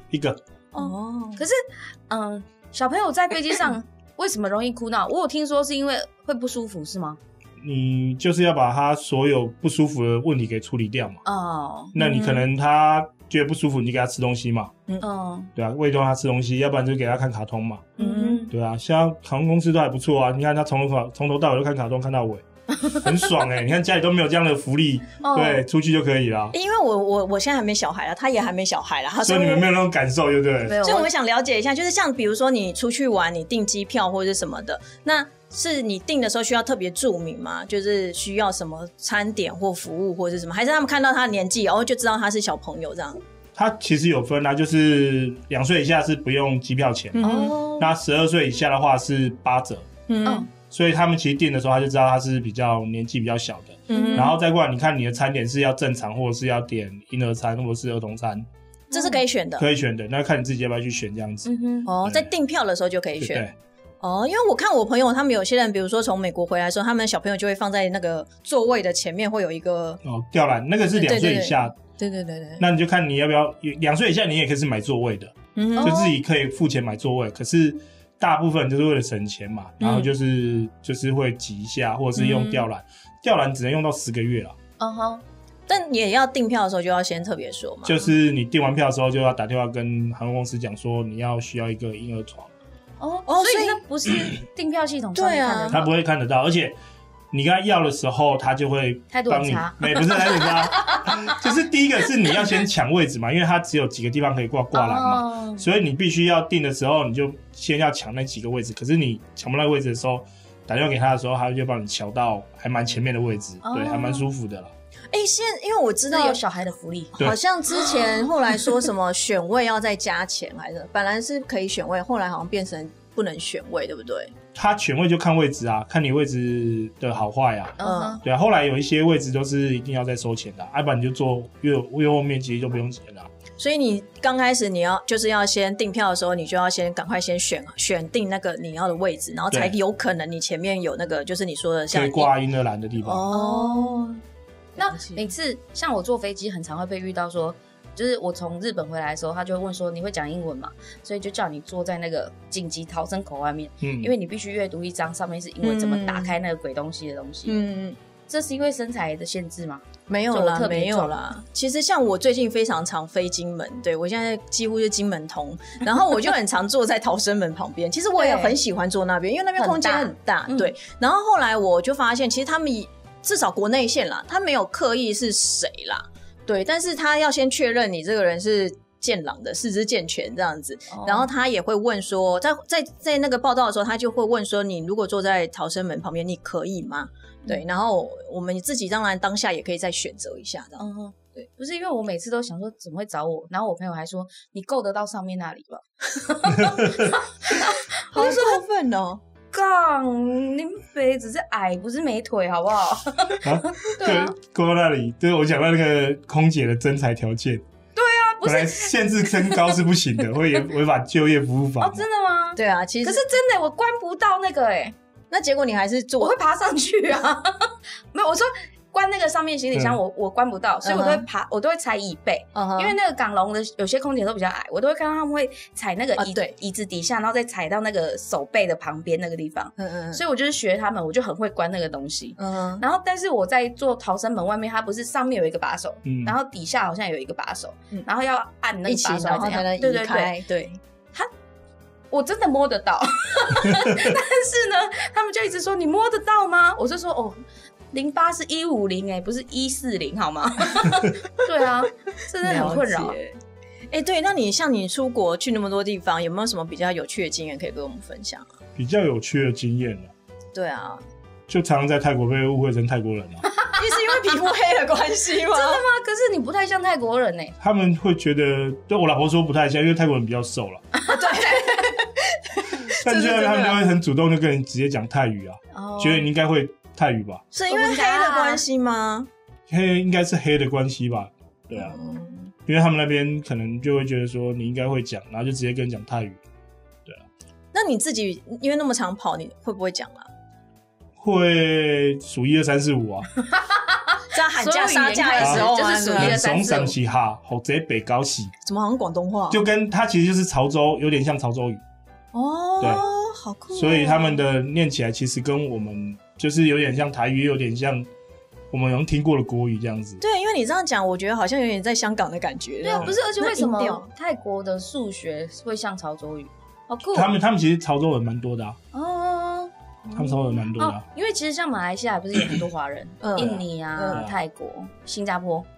一个哦，可是，嗯，小朋友在飞机 上为什么容易哭闹？我有听说是因为会不舒服，是吗？你就是要把他所有不舒服的问题给处理掉嘛。哦，那你可能他觉得不舒服，你就给他吃东西嘛，嗯对啊，喂顿他吃东西，要不然就给他看卡通嘛，嗯，对啊。像航空公司都还不错啊，你看他从头从头到尾都看卡通看到尾，很爽哎、你看家里都没有这样的 福利，哦对，出去就可以了，因为我我我现在还没小孩啦，他也还没小孩啦，他所以你们没有那种感受，对不没对？有，所以我们想了解一下，就是像比如说你出去玩，你订机票或者是什么的，那是你订的时候需要特别注明吗？就是需要什么餐点或服务或者是什么？还是他们看到他的年纪，然、后就知道他是小朋友这样？他其实有分啊，就是两岁以下是不用机票钱，嗯哦，那十二岁以下的话是八折，嗯嗯所以他们其实订的时候他就知道他是比较年纪比较小的。嗯，然后再过来，你看你的餐点是要正常，或者是要点婴儿餐，或者是儿童嗯餐，这是可以选的。可以选的。那看你自己要不要去选这样子，嗯哼，哦，在订票的时候就可以对选对？哦，因为我看我朋友他们有些人，比如说从美国回来的时候，他们小朋友就会放在那个座位的前面，会有一个，哦，吊篮那个是两岁以下，对对对对，那你就看你要不要。两岁以下你也可以是买座位的，嗯哦就自己可以付钱买座位。可是大部分就是为了省钱嘛，然后嗯就是、就是会挤一下，或者是用吊篮。吊篮只能用到十个月了，嗯哼，但也要订票的时候就要先特别说嘛，就是你订完票的时候就要打电话跟航空公司讲说你要需要一个婴儿床。哦哦哦，所所以以那不是 订票系统上对面啊看的吗，他不会看得到，而且你跟他要的时候，他就会态度帮很你差，没不是态度很 差，就是第一个是你要先抢位置嘛，因为他只有几个地方可以挂挂篮嘛，哦所以你必须要定的时候，你就先要抢那几个位置。可是你抢不到位置的时候，打电话给他的时候，他就帮你瞧到还蛮前面的位置，哦对，还蛮舒服的啦。哎，现因为我知那道有小孩的福利，对好像之前后来说什 么选位要再加钱，还是本来是可以选位，后来好像变成不能选位，对不对？他选位就看位置啊，看你位置的好坏啊。嗯哼，对啊，后来有一些位置都是一定要再收钱的啊，要不然你就坐越越后面，其实就不用钱了。啊所以你刚开始你要就是要先订票的时候，你就要先赶快先选选定那个你要的位置，然后才对有可能你前面有那个就是你说的可啊像以挂婴儿篮的地方。哦，那了解每次像我坐飞机，很常会被遇到说，就是我从日本回来的时候，他就会问说你会讲英文嘛，所以就叫你坐在那个紧急逃生口外面，嗯因为你必须阅读一张上面是英文怎么打开那个鬼东西的东西。嗯。这是因为身材的限制吗？没有就啦，特别没有重啦。其实像我最近非常常飞金门，对我现在几乎是金门 通，然后我就很常坐在逃生门旁边。其实我也对很喜欢坐那边，因为那边很空间大很大。嗯对，然后后来我就发现，其实他们以至少国内线啦，他没有刻意是谁啦，对，但是他要先确认你这个人是。健朗的四肢健全这样子，哦然后他也会问说，在在在那个报道的时候，他就会问说，你如果坐在逃生门旁嗯边，你可以吗？对，然后我们自己当然当下也可以再选择一下，这样。嗯哼，对，不是因为我每次都想说怎么会找我，然后我朋友还说你够得到上面那里吗？好过分哦！杠，你们肥只是矮，不是没腿，好不好？啊，对啊，过到那里，对我讲到那个空姐的征才条件，啊不本是来限制身高是不行的，会 违违反就业服务法哦嘛，。真的吗？对啊，其可实是真的，我关不到那个哎、那结果你还是我做会，爬上去啊。 没有，我说关那个上面行李箱嗯我，我关不到，所以我都会嗯哼爬，我都会踩椅背。嗯哼因为那个港龙的有些空姐都比较矮，我都会看到他们会踩那个啊椅、对椅子底下，然后再踩到那个手背的旁边那个地方。嗯嗯所以我就是学他们，我就很会关那个东西。嗯哼然后，但是我在做逃生门外面，它不是上面有一个把手，嗯然后底下好像有一个把手，嗯然后要按那一个起把手然后还是才怎能样对移对对，开，对，我真的摸得 到，但是呢，他们就一直说你摸得到吗？我就说哦，零八是一五零哎，不是一四零好吗？ 对啊，真的很困扰了。解。哎、对，那你像你出国去那么多地方，有没有什么比较有趣的经验可以跟我们分享啊？比较有趣的经验了，对 啊，就常常在泰国被误会成泰国人啊， 也是因为皮肤黑的关系 吗？真的吗？啊可是你不太像泰国人哎，他们会觉得，对我老婆说不太像，因为泰国人比较瘦 了，但这是现在他真们的就会很主动，就跟你直接讲泰语啊， 哦觉得你应该会泰语吧，是因为黑的关系吗？黑应该是黑的关系吧，对啊，哦嗯因为他们那边可能就会觉得说你应该会讲，然后就直接跟你讲泰语，那你自己因为那么常跑，你会不会讲啊？会数一二三四五啊，在喊价杀价的时候吗就是数一对二啊三怂四五省嘻哈，好贼北高喜，怎么好像广东话？就跟它其实就是潮州，有点像潮州语，对哦，好酷哦、所以他们的念起来其实跟我们就是有点像台语，有点像我们能听过的国语这样子。对，因为你这样讲，我觉得好像有点在香港的感觉。对啊，不是，而且为什那音调么泰国的数学会像潮州语？好酷他们他们其实潮州人蛮多的、啊，哦他们潮州人蛮多的、哦啊，，因为其实像马来西亚不是有很多华人嗯，印尼啊、嗯泰国、新加坡，